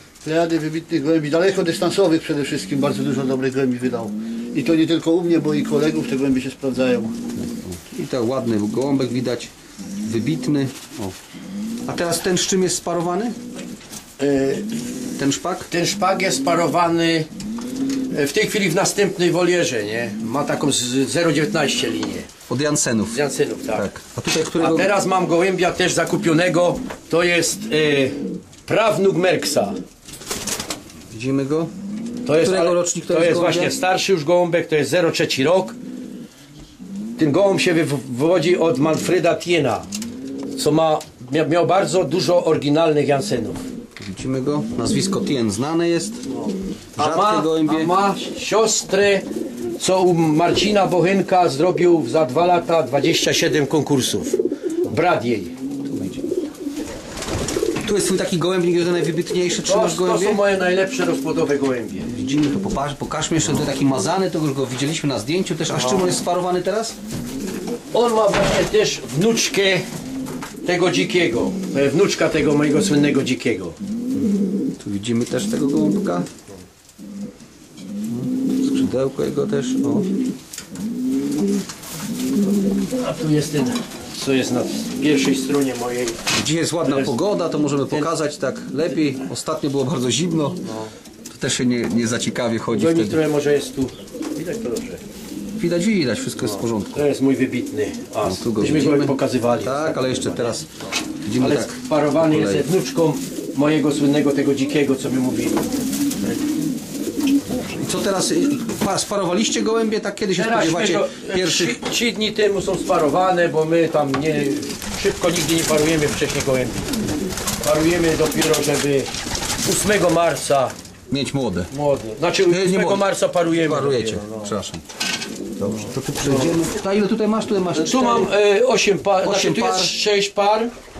Plejady wybitnych gołębi, dalekodystansowych przede wszystkim, bardzo dużo dobrych gołębi wydał. I to nie tylko u mnie, bo i kolegów te gołębie się sprawdzają. I tak ładny gołąbek widać, wybitny. O. A teraz ten z czym jest sparowany? E, Ten szpak? Ten szpag jest parowany e, w tej chwili w następnej wolierze, nie? Ma taką z 0,19 linię. Od Jansenów. Z Jansynów, tak. Tak. A tutaj A którego... teraz mam gołębia też zakupionego. To jest e, prawnuk Merksa. Widzimy go? To jest, Którego ale- rocznik to to jest jest właśnie starszy już gołąbek, to jest 03 rok. Ten gołąb się wyw- wywodzi od Manfreda Tiena, co ma, mia, miał bardzo dużo oryginalnych Jansenów. Widzimy go. Nazwisko Tien znane jest. A ma, gołębie. a ma siostrę, co u Marcina Bochynka zrobił za dwa lata 27 konkursów. Brat jej. Tu jest twój taki gołębnik, jeden najwybitniejszy. To, Trzymasz to gołębie? są moje najlepsze rozpłodowe gołębie. Widzimy, to pokaż, pokażmy jeszcze, tutaj taki mazany, to już go widzieliśmy na zdjęciu też. A z czym on jest sparowany teraz? On ma właśnie też wnuczkę tego dzikiego. Wnuczka tego mojego słynnego dzikiego. Tu widzimy też tego gołąbka. Skrzydełko jego też. O. A tu jest ten, co jest na pierwszej stronie mojej. Dzisiaj jest ładna Teraz- pogoda, to możemy pokazać tak lepiej. Ostatnio było bardzo zimno. To też się nie, nie za ciekawie chodzi Gołębik, wtedy. które może jest tu. Widać to dobrze. Widać, widać, wszystko jest w porządku. To jest mój wybitny as. Tu go Myśmy widzimy. go pokazywali. Tak, ale jeszcze teraz widzimy Ale tak. parowany po jest kolei. ze wnuczką mojego słynnego tego dzikiego, co my mówili. Co teraz? y, pa- Sparowaliście gołębie? Tak kiedy się Teraz spodziewacie tego, e, pierwszych... trzy, trzy dni temu są sparowane, bo my tam nie szybko nigdy nie parujemy wcześniej gołębi. Parujemy dopiero, żeby 8 marca Mieć młode. młody. Znaczy Nie, nie 8 młody. marca parujemy. Parujecie, dopiero, no. przepraszam. Dobrze, to tu przejdziemy. A ile tutaj masz? Tutaj masz Tu cztery. mam e, 8 par, Osiem znaczy tu par. jest 6 par.